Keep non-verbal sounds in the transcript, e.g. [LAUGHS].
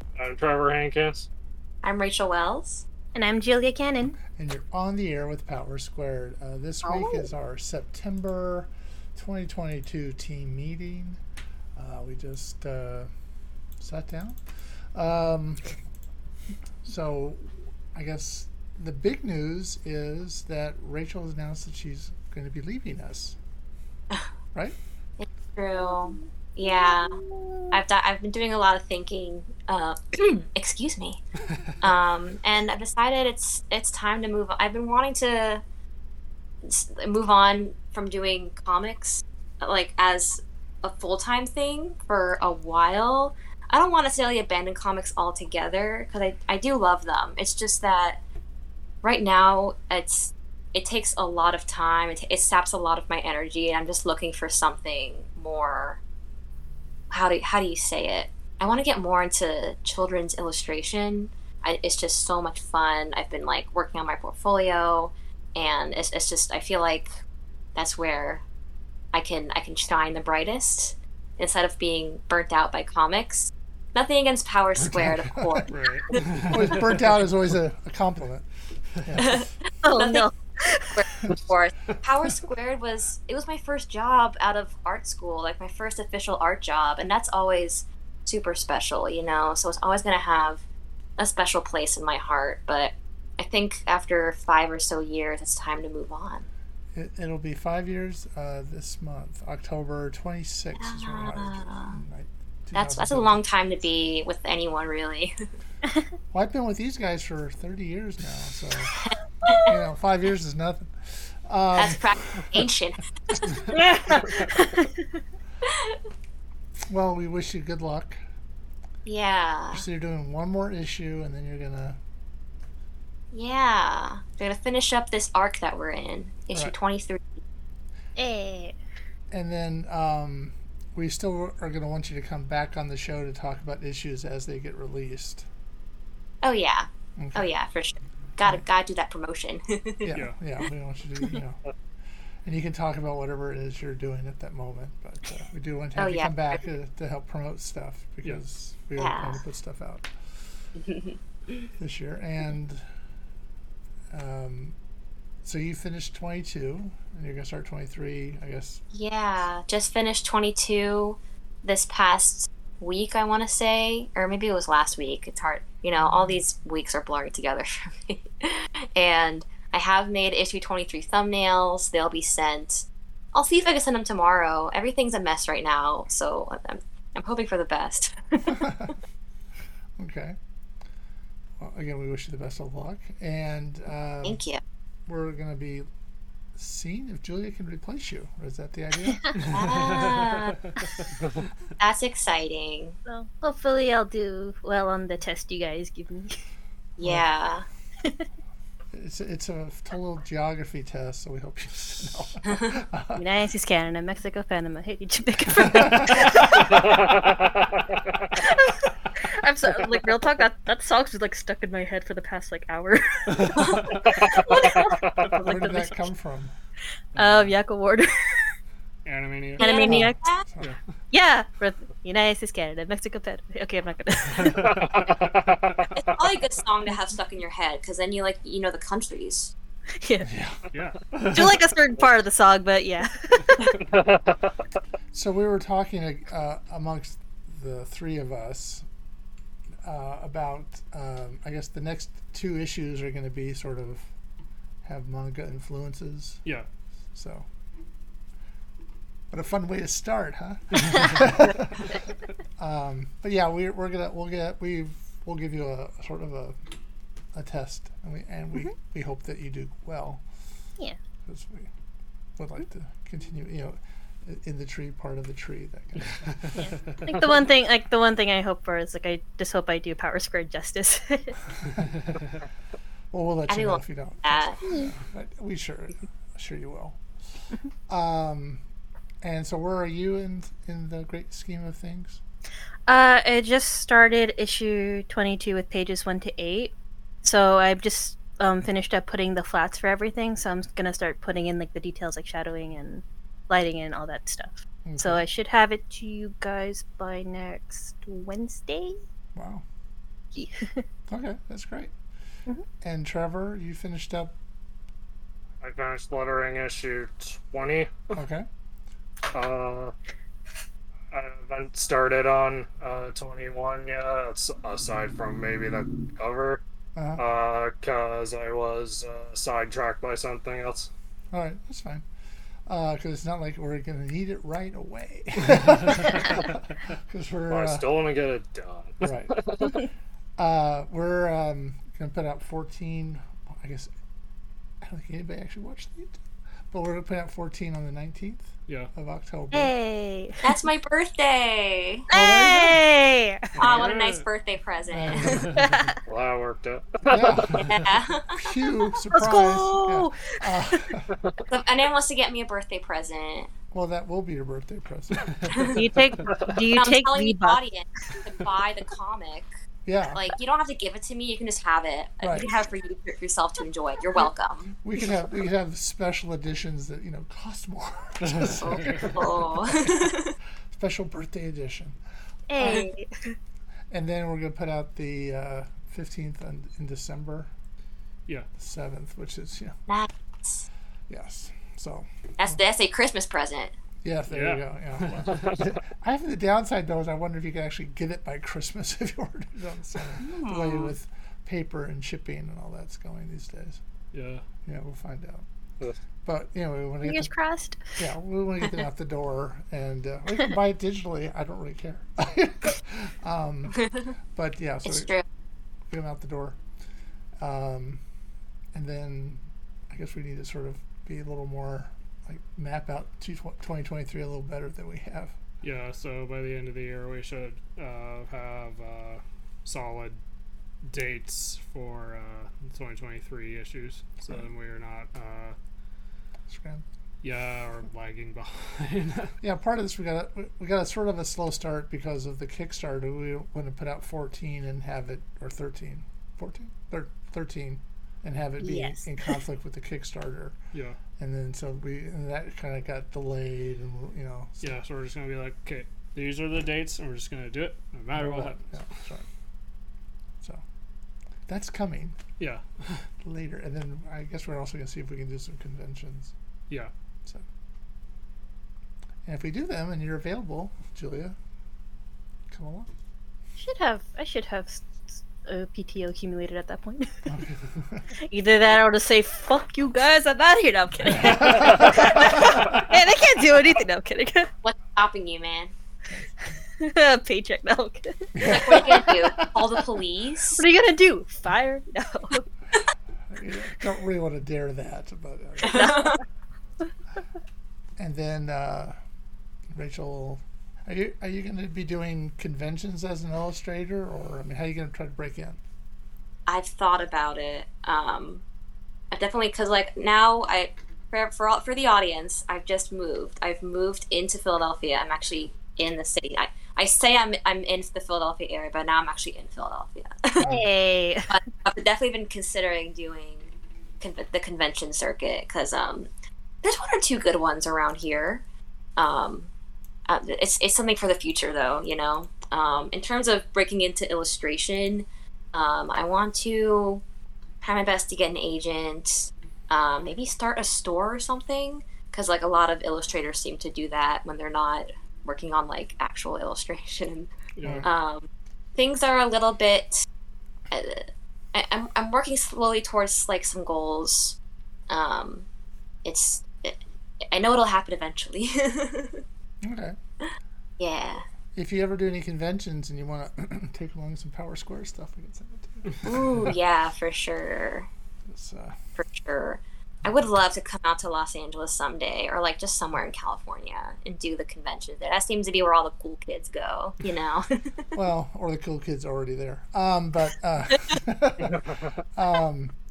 I'm Trevor Hankins. I'm Rachel Wells. And I'm Julia Cannon. and you're on the air with Power Squared. Uh, this week Oh. is our September 2022 team meeting. Uh, we just uh, sat down. Um, so, I guess the big news is that Rachel has announced that she's going to be leaving us. Right? True. Yeah. I've do- I've been doing a lot of thinking. Uh, [CLEARS THROAT] excuse me. Um, and I've decided it's it's time to move. I've been wanting to s- move on from doing comics, like as a full time thing for a while. I don't want to necessarily abandon comics altogether because I, I do love them. It's just that right now it's it takes a lot of time. It, it saps a lot of my energy, and I'm just looking for something more. How do how do you say it? I want to get more into children's illustration. I, it's just so much fun. I've been like working on my portfolio, and it's, it's just I feel like that's where I can I can shine the brightest instead of being burnt out by comics. Nothing against Power Squared, of course. Right. [LAUGHS] Always burnt out is always a, a compliment. [LAUGHS] Oh no. of course. Power Squared was it was my first job out of art school, like my first official art job, and that's always super special, you know. So it's always gonna have a special place in my heart. But I think after five or so years, it's time to move on. It, it'll be five years uh, this month. October 26th is when I. Ah. I- That's that's a 2015. long time to be with anyone, really. [LAUGHS] Well, I've been with these guys for 30 years now, so [LAUGHS] you know, five years is nothing. Um, That's practically ancient. well, we wish you good luck. Yeah, So you're doing one more issue, and then you're gonna yeah. We're gonna finish up this arc that we're in, issue Right. twenty three. Eh. and then um, we still are gonna want you to come back on the show to talk about issues as they get released. Oh yeah, Okay. oh yeah, for sure. Gotta gotta do that promotion. [LAUGHS] Yeah, yeah, Yeah. we want you to, you know. And you can talk about whatever it is you're doing at that moment, but uh, we do want to Oh, have you yeah. come back to, to help promote stuff because we are trying to Yeah. put stuff [LAUGHS] out this year. And um, so you finished 22, and you're gonna start 23, I guess. [LAUGHS] Yeah, just finished 22 this past week, I want to say, or maybe it was last week. It's hard, you know, all these weeks are blurring together [LAUGHS] for me. and I have made issue 23 thumbnails. They'll be sent. I'll see if I can send them tomorrow. Everything's a mess right now, so I'm, I'm hoping for the best. [LAUGHS] Okay. Well, again, we wish you the best of luck, and um, Thank you. we're gonna be seeing if Julia can replace you. Is that the idea? [LAUGHS] [LAUGHS] Ah, that's exciting. So hopefully I'll do well on the test you guys give me. [LAUGHS] Yeah. It's it's a total geography test, so we hope you know. [LAUGHS] United States, Canada, Mexico, Panama, Haiti, [LAUGHS] Jamaica. I'm sorry, like real talk. That that song's just like stuck in my head for the past like [LAUGHS] hour. [LAUGHS] Where like did that the come from? um, Yakko Ward. Animaniac. Animaniac. Sorry. Yeah, for United States, Canada, Mexico, Panama. Okay, I'm not gonna. [LAUGHS] [LAUGHS] It's probably a good song to have stuck in your head because then you like, you know, the countries. yeah, [LAUGHS] yeah. do like a certain part of the song, but yeah. So we were talking uh, amongst the three of us uh, about, um, I guess the next two issues are going to be sort of have manga influences. Yeah. So, what a fun way to start, huh? [LAUGHS] um, but yeah, we, we're gonna we'll get we we'll give you a sort of a a test, and we and we, we hope that you do well. Yeah. because we would like to continue, you know, i- in the tree part of the tree that kind of stuff. Like the one thing, like the one thing I hope for is like I just hope I do Power Square justice. [LAUGHS] [LAUGHS] Well, we'll let I you do know love if you don't. that. But we sure sure you will. um, and so where are you in in the great scheme of things? Uh, I just started issue 22 with pages 1 to 8. So I've just um, finished up putting the flats for everything. So I'm going to start putting in like the details like shadowing and lighting and all that stuff. So I should have it to you guys by next Wednesday. [LAUGHS] Wow. Yeah. Okay, that's great. Mhm. And Trevor, you finished up. I finished lettering issue 20. Oh. Okay. Uh, I haven't started on uh, 21 yet, as- aside from maybe the cover, Uh-huh. Uh, because I was uh, sidetracked by something else. All right, that's fine. Because it's not like we're going to need it right [LAUGHS] away. [LAUGHS] Because we're. But I uh, still want to get it [LAUGHS] done. right. Uh, we're um, going to put out 14. I guess I don't think anybody actually watched these, but we're going to put out 14 on the 19th Yeah. of October. Hey! That's my birthday. Hey! Oh, what a nice birthday present. [LAUGHS] Uh, [LAUGHS] Well, that worked out. yeah. yeah. [LAUGHS] Phew, surprise. [LAUGHS] Let's go! Yeah. Uh, [LAUGHS] So if anyone wants to get me a birthday present, well, that will be your birthday present. Do you take? Do [LAUGHS] you I'm take telling the Viva? audience to buy the comic. Yeah, Like, you don't have to give it to me. You can just have it. Right. You can have it for you, for yourself to enjoy. You're [LAUGHS] welcome. [LAUGHS] we could have we could have special editions that you know cost more. Just [LAUGHS] Oh. special birthday edition. Hey! And then we're going to put out the uh, 15th in, in December. Yeah. The 7th, which is, yeah. nice. Yes. So, That's, that's a Christmas present. yeah, there you go. Yeah. Yeah. [LAUGHS] Well, I have the downside, though, is I wonder if you could actually get it by Christmas [LAUGHS] if you ordered it on the 7th. The way with paper and shipping and all that's going these days. yeah. Yeah, we'll find out. Ugh. But anyway, we want to get Fingers the, crossed. yeah, we want to get them out the door, and uh, we can buy it digitally. I don't really care. [LAUGHS] um, but yeah, so It's we- true. get them out the door. Um, and then I guess we need to sort of be a little more like map out to tw- 2023 a little better than we have. Yeah, so by the end of the year, we should uh, have uh, solid dates for uh, the 2023 issues, so then we're not, uh, Scram. yeah, or lagging [LAUGHS] behind. Yeah, part of this we got we- we got a sort of a slow start because of the Kickstarter. We want to put out 14 and have it or 13, 14, Thir- 13, and have it be Yes. in conflict with the Kickstarter. yeah, And then so we and that kind of got delayed and we'll- you know. so- yeah. So we're just gonna be like, okay, these are the dates, and we're just gonna do it, no matter what happens. Yeah, sorry. So that's coming. Yeah, later. And then I guess we're also going to see if we can do some conventions. yeah, So, and if we do them and you're available, Julia, come along. Should have. I should have s- s- uh, PTO accumulated at that point. [LAUGHS] Either that, or to say "fuck you guys," I'm out of here. No, I'm kidding. [LAUGHS] yeah, they can't do anything. No, I'm kidding. [LAUGHS] What's stopping you, man? Paycheck. No, I'm kidding. Like, what are you going to do? Call the [LAUGHS] police? [LAUGHS] What are you gonna do? Fire? [LAUGHS] No. I [LAUGHS] don't really want to dare that, but. uh, and then uh, Rachel, are you are you going to be doing conventions as an illustrator, or I mean, how are you going to try to break in? I've thought about it. Um, I've definitely because like now I for for, all, for the audience, I've just moved. I've moved into Philadelphia. I'm actually in the city. I, I say I'm I'm in the Philadelphia area, but now I'm actually in Philadelphia. Hey. But I've definitely been considering doing con- the convention circuit because um, there's one or two good ones around here. Um, uh, it's it's something for the future though, you know. Um, in terms of breaking into illustration, um, I want to try my best to get an agent. Um, maybe start a store or something because like a lot of illustrators seem to do that when they're not working on like actual [LAUGHS] illustration yeah. um, things are a little bit uh, I, I'm, I'm working slowly towards like some goals um, it's i know it'll happen eventually [LAUGHS] Okay. yeah If you ever do any conventions and you want to [CLEARS THROAT] take along some Power Square stuff, we can send it to you. ooh yeah for sure It's, uh, for sure i would love to come out to los angeles someday or like just somewhere in california and do the convention there that seems to be where all the cool kids go you know [LAUGHS] well, or the cool kids already there. Um, but uh, [LAUGHS] um,